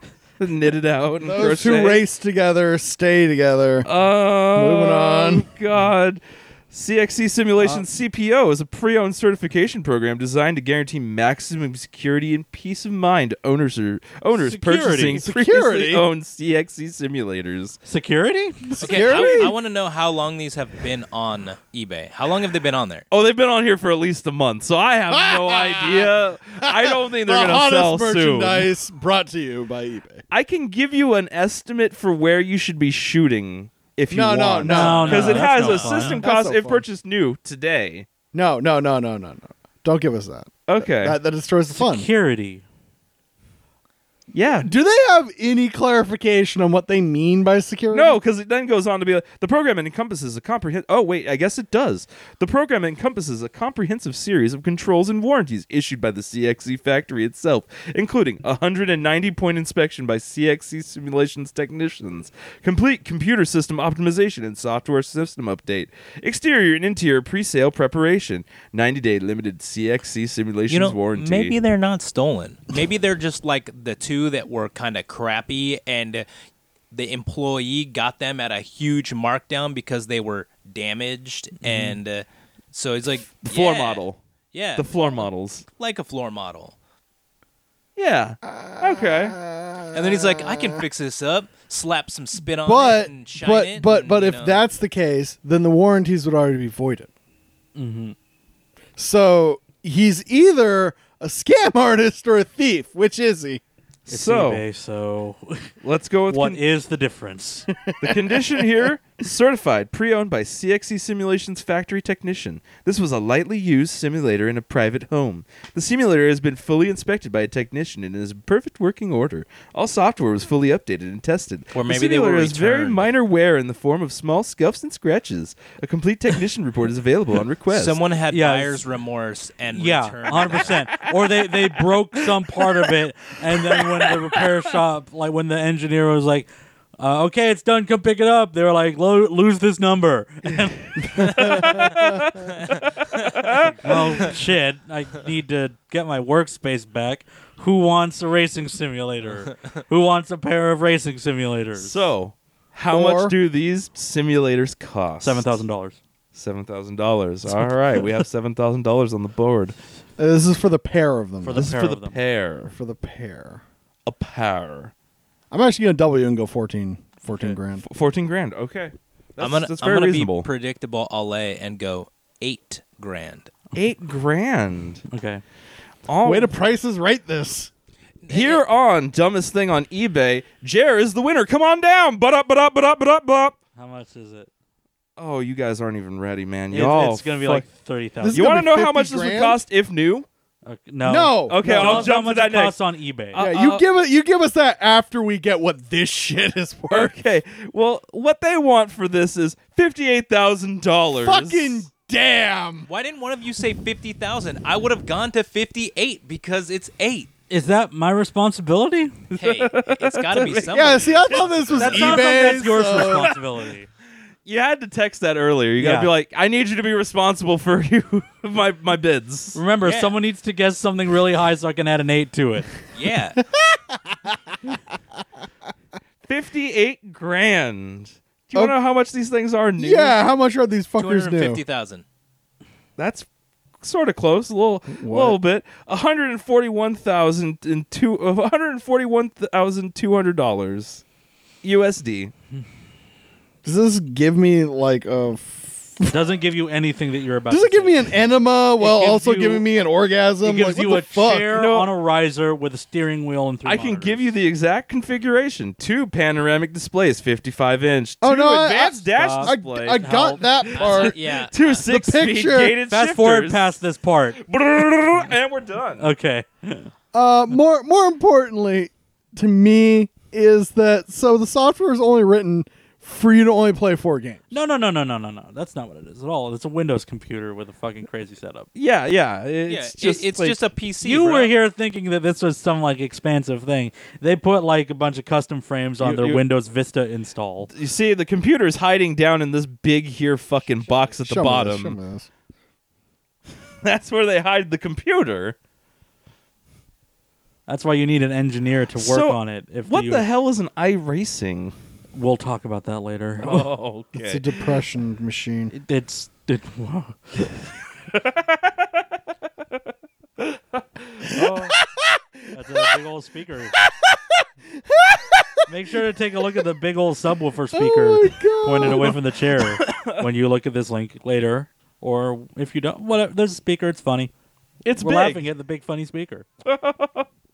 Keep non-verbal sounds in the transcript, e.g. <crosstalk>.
knit it out. And Those crochet. two race together, stay together. Oh, Moving on. Uh, God. CXC Simulation CPO is a pre owned certification program designed to guarantee maximum security and peace of mind to owners, or, owners Security. purchasing Security? previously owned CXC simulators. Security? Okay, Scary. I, want to know how long these have been on eBay. How long have they been on there? Oh, they've been on here for at least a month, so I have <laughs> no idea. I don't think the they're going to hottest sell soon. merchandise brought to you by eBay. I can give you an estimate for where you should be shooting if you No, want. no, no. No, no, Because it that's has no a fun. system That's cost no if fun. purchased new today. No, no, no, no, no, no. Don't give us that. Okay. That, that destroys the fun. Security. yeah, Do they have any clarification on what they mean by security? No, because it then goes on to be like, the program encompasses a comprehensive. Oh wait, I guess it does. The program encompasses a comprehensive series of controls and warranties issued by the CXC factory itself, including a 190-point inspection by CXC simulations technicians, complete computer system optimization and software system update, exterior and interior pre-sale preparation, 90-day limited CXC simulations You know, warranty. maybe they're not stolen. Maybe they're just like the two that were kind of crappy, and the employee got them at a huge markdown because they were damaged, and uh, so it's like Mm-hmm. the floor yeah, model, Yeah, the floor models. like a floor model. Yeah. Uh, okay. And then he's like, I can fix this up, slap some spit on but it and shine but it. but and, but you if know. that's the case, then the warranties would already be voided. Mm-hmm. So he's either a scam <laughs> artist or a thief. Which is he? It's so eBay, so let's go with what con- is the difference? The condition here certified, pre owned by CXE Simulations factory technician. This was a lightly used simulator in a private home. The simulator has been fully inspected by a technician and is in perfect working order. All software was fully updated and tested. Or the maybe they were simulator has very returned. minor wear in the form of small scuffs and scratches. A complete technician report is available on request. Someone had Yeah, it's- buyer's remorse and yeah, returned. hundred percent. Or they they broke some part of it, and then when the repair <laughs> shop, like when the engineer was like. Uh, okay, it's done. Come pick it up. They were like, "Lo- lose this number. <laughs> oh shit! I need to get my workspace back. Who wants a racing simulator? Who wants a pair of racing simulators? So, how Or- much do these simulators cost? Seven thousand dollars. Seven thousand dollars. All right, we have seven thousand dollars on the board. Uh, This is for the pair of them. For the This is pair for of the them. pair. for the pair. A pair. I'm actually gonna double you and go 14, 14 grand. F- Fourteen grand. Okay. That's, I'm gonna, that's I'm very gonna reasonable. be predictable, Ale, and go eight grand. Eight grand. Okay. Oh. All Way to prices right this. here on dumbest thing on eBay. Jer is the winner. Come on down. But up, but up, but up, but up, but up. How much is it? Oh, you guys aren't even ready, man. It's- Y'all it's gonna be fuck- like thirty This- thousand. You gonna want to be know how 50 much this would grand? cost if new? no. No. Okay, Tell I'll us how jump to much that it next. costs on eBay. Uh, Yeah, you uh, give it. You give us that after we get what this <laughs> shit is worth. Okay. Well, what they want for this is fifty-eight thousand dollars. Fucking damn. Why didn't one of you say fifty thousand? I would have gone to fifty-eight because it's eight. Is that my responsibility? Hey, it's got to be something. <laughs> Yeah, see, I thought this was That's eBay. not that's your <laughs> so- responsibility. You had to text that earlier. You gotta Yeah. be like, I need you to be responsible for <laughs> you my my bids. Remember, Yeah. someone needs to guess something really high so I can add an eight <laughs> to it. yeah. Fifty-eight grand. Do you wanna Oh. know how much these things are new? Yeah, how much are these Two fuckers hundred new? fifty thousand. That's sort of close, a little, little bit. One hundred and forty-one thousand and two, one hundred and forty-one thousand two hundred dollars USD. Does this give me like a? F- Doesn't give you anything that you're about. does to it give me an enema while gives also you- giving me an It orgasm? gives like, what you the a fuck? chair No. on a riser with a steering wheel and three. I can monitors. give you the exact configuration: two panoramic displays, fifty-five inch. Oh, two no, I- advanced I- dash I- display. I Help. got that part. Yeah. two six-speed picture- gated Fast shifters. forward past this part. <laughs> and we're done. Okay. Uh, more more importantly to me is that so the software is only written for you to only play four games. No, no, no, no, no, no, no. That's not what it is at all. It's a Windows computer with a fucking crazy setup. Yeah, yeah. Yeah, It's it- just it's like- just a PC. you bro. were here thinking that this was some like expansive thing. They put like a bunch of custom frames on You- their you- Windows Vista install. you see the computer's hiding down in this big here fucking box at the Show me this, bottom. show me this. <laughs> That's where they hide the computer. That's why you need an engineer to work So, on it. If What you, the hell is an <laughs> iRacing? We'll talk about that later. Oh, It's a depression machine. It's it, wow. Oh. That's a big old <laughs> speaker. Make sure to take a look at the big old subwoofer <laughs> speaker Oh my God. pointed away from the chair <laughs> when you look at this link later, or if you don't, whatever. There's a speaker. It's funny. It's We're big. laughing at the big funny <laughs> speaker.